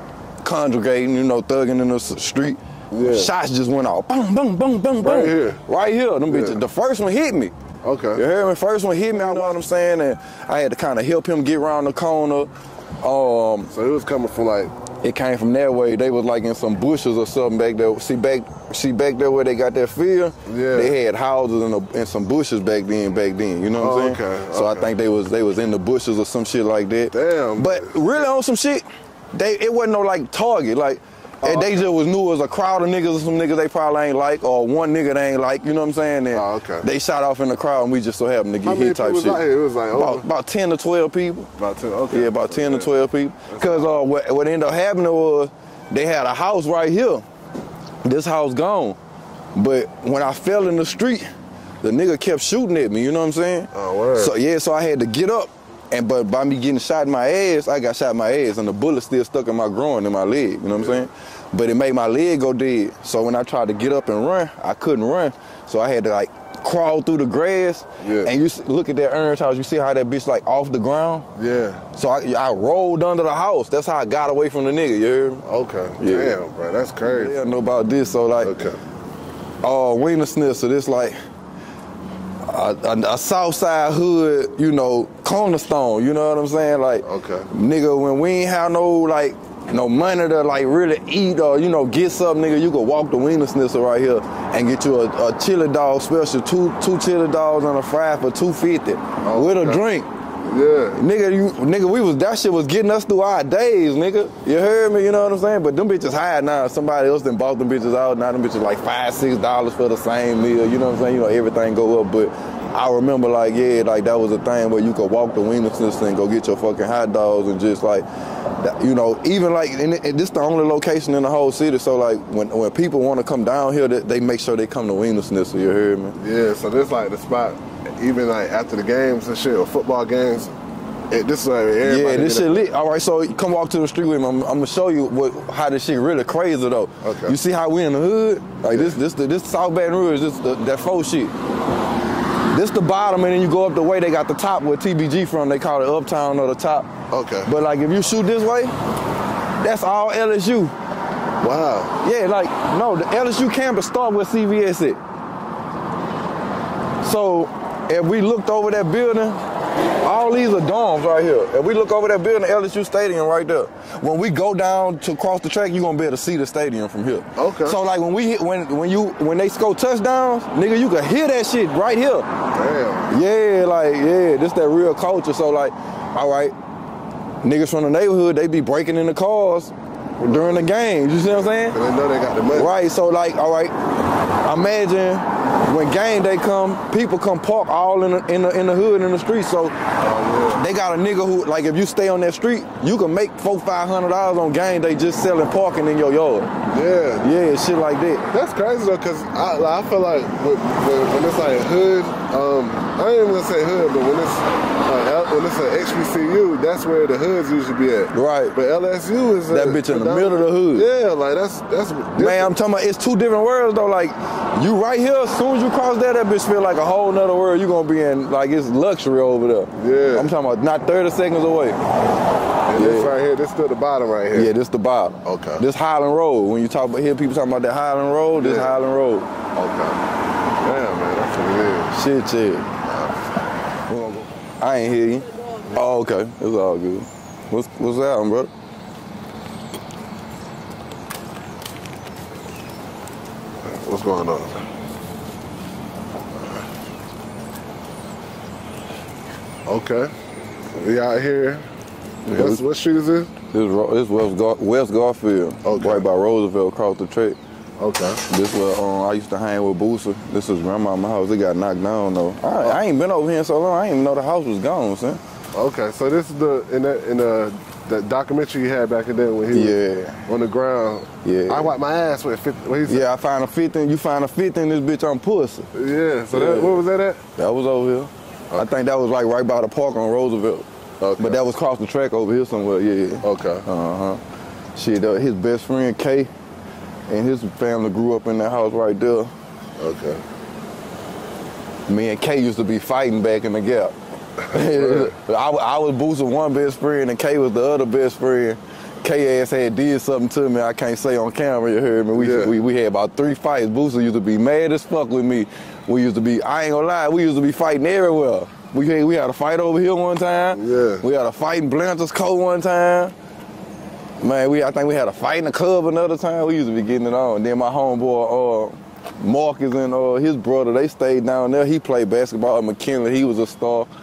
congregating, you know, thugging in the street. Yeah. Shots just went off. Boom, boom, boom, boom, boom. Right here? Right here. Them Yeah. bitches. The first one hit me. Okay. You heard me? First one hit me, you know what I'm saying? And I had to kind of help him get around the corner. Um, So it was coming from like, it came from that way. They was like in some bushes or something back there. See back, see back there where they got that field. Yeah. They had houses and, and some bushes back then. Back then, you know what Oh, I'm saying? okay, So I think they was they was in the bushes or some shit like that. Damn. But really on some shit, they it wasn't no like target. Like and they okay. just was knew it was a crowd of niggas or some niggas they probably ain't like or one nigga they ain't like. You know what I'm saying? And Oh, okay. They shot off in the crowd and we just so happened to get hit type shit. It was like About, about 10 to 12 people. about 10. Okay. Yeah, about 10 to 12 people. Because uh, what, what ended up happening was they had a house right here. This house gone. But when I fell in the street, the nigga kept shooting at me, you know what I'm saying? Oh, word. So yeah, so I had to get up. And but by me getting shot in my ass, I got shot in my ass and the bullet still stuck in my groin in my leg, you know what I'm saying? But it made my leg go dead. So when I tried to get up and run, I couldn't run. So I had to like crawl through the grass. Yeah. And you look at that orange house, you see how that bitch like off the ground? Yeah. So I, I rolled under the house. That's how I got away from the nigga. You heard me? Okay. Yeah. Damn, bro. That's crazy. Yeah, know about this. So like, Okay. Oh, uh, Wiener Schnitzel, this like a, a, a South Side hood, you know, cornerstone. You know what I'm saying? Like, Okay. nigga, when we ain't have no like no money to like really eat or you know get something, nigga, you could walk the Wiener Schnitzel right here and get you a, a chili dog special, two two chili dogs and a fry for two fifty with a drink. Yeah. Nigga, you nigga, we was that shit was getting us through our days, nigga. You heard me, you know what I'm saying? But them bitches high now. Somebody else done bought them bitches out. Now them bitches like five, six dollars for the same meal. You know what I'm saying? You know, everything go up. But I remember like, yeah, like that was a thing where you could walk the Wiener and go get your fucking hot dogs and just like you know, even like and, and this the only location in the whole city. So like when when people want to come down here, they, make sure they come to Wiener Schnitzel, you heard me? Yeah. So this like the spot, even like after the games and shit or football games. It, this is like everybody. Yeah, this shit lit. All right, so come walk to the street with me. I'm, I'm gonna show you what how this shit really crazy though. Okay. You see how we in the hood? Like this, this, the, this South Baton Rouge, this the, that faux shit. This the bottom, and then you go up the way they got the top where TBG from. They call it Uptown or the top. Okay. But like if you shoot this way, that's all LSU. Wow. Yeah, like no, the LSU campus start where CVS at. So if we looked over that building, all these are dorms right here. If we look over that building, LSU Stadium right there. When we go down to cross the track, you're gonna be able to see the stadium from here. Okay. So like when we hit, when when you when they score touchdowns, nigga, you can hear that shit right here. Damn. Yeah, like yeah, this that real culture. So like, all right, niggas from the neighborhood, they be breaking in the cars during the game. You see what I'm saying? They know they got the money. Right, so like, all right, imagine when game day come, people come park all in the, in the, in the hood in the street. So they got a nigga who, like, if you stay on that street, you can make four, five hundred dollars on game day just selling parking in your yard. Yeah. Yeah, shit like that. That's crazy though, cause I, like, I feel like when, when it's like hood, um, I ain't even gonna say hood, but when it's uh, when it's an HBCU, that's where the hoods usually be at. Right. But LSU is That a- bitch in the middle of the hood. Yeah, like that's that's. Man, I'm talking about it's two different worlds though. Like you right here, as soon as you cross there, that bitch feel like a whole nother world. You gonna be in like it's luxury over there. Yeah. I'm talking about not 30 seconds away. And this right here, this still the bottom right here. Yeah, this the bottom. Okay. This Highland Road. When you talk about hear people talking about that Highland Road, this Yeah. Highland Road. Okay. Damn, man, that's what it is. Shit. I ain't hear you. Oh, okay. It's all good. What's what's that, bro? What's going on? Okay. We out here. What's, what street is this? This this West, Gar- West Garfield, Okay. right by Roosevelt, across the track. Okay. This was um, I used to hang with Boosie. This is grandma's house. It got knocked down though. I, I ain't been over here in so long. I ain't even know the house was gone, son. Okay. So this is the in the in the the documentary you had back in then when he Yeah. was on the ground. Yeah. I wiped my ass with 50. What he said? Yeah, I found a fifth in. You find a fifth in this bitch on pussy. Yeah. So Yeah. That, where was that at? That was over here. I think that was like right by the park on Roosevelt. Okay. But that was across the track over here somewhere. Yeah. Okay. Uh huh. Shit, uh, his best friend Kay, and his family grew up in that house right there. Okay. Me and Kay used to be fighting back in the gap. I, I was boosting one best friend and Kay was the other best friend. K ass had did something to me I can't say on camera, you heard me. We, Yeah. we, we had about three fights. Boosie used to be mad as fuck with me. We used to be, I ain't gonna lie, we used to be fighting everywhere. We had, we had a fight over here one time. Yeah. We had a fight in Blanchard's Cove one time. Man, we I think we had a fight in the club another time. We used to be getting it on. Then my homeboy, uh, Marcus and uh, his brother, they stayed down there. He played basketball at McKinley. He was a star.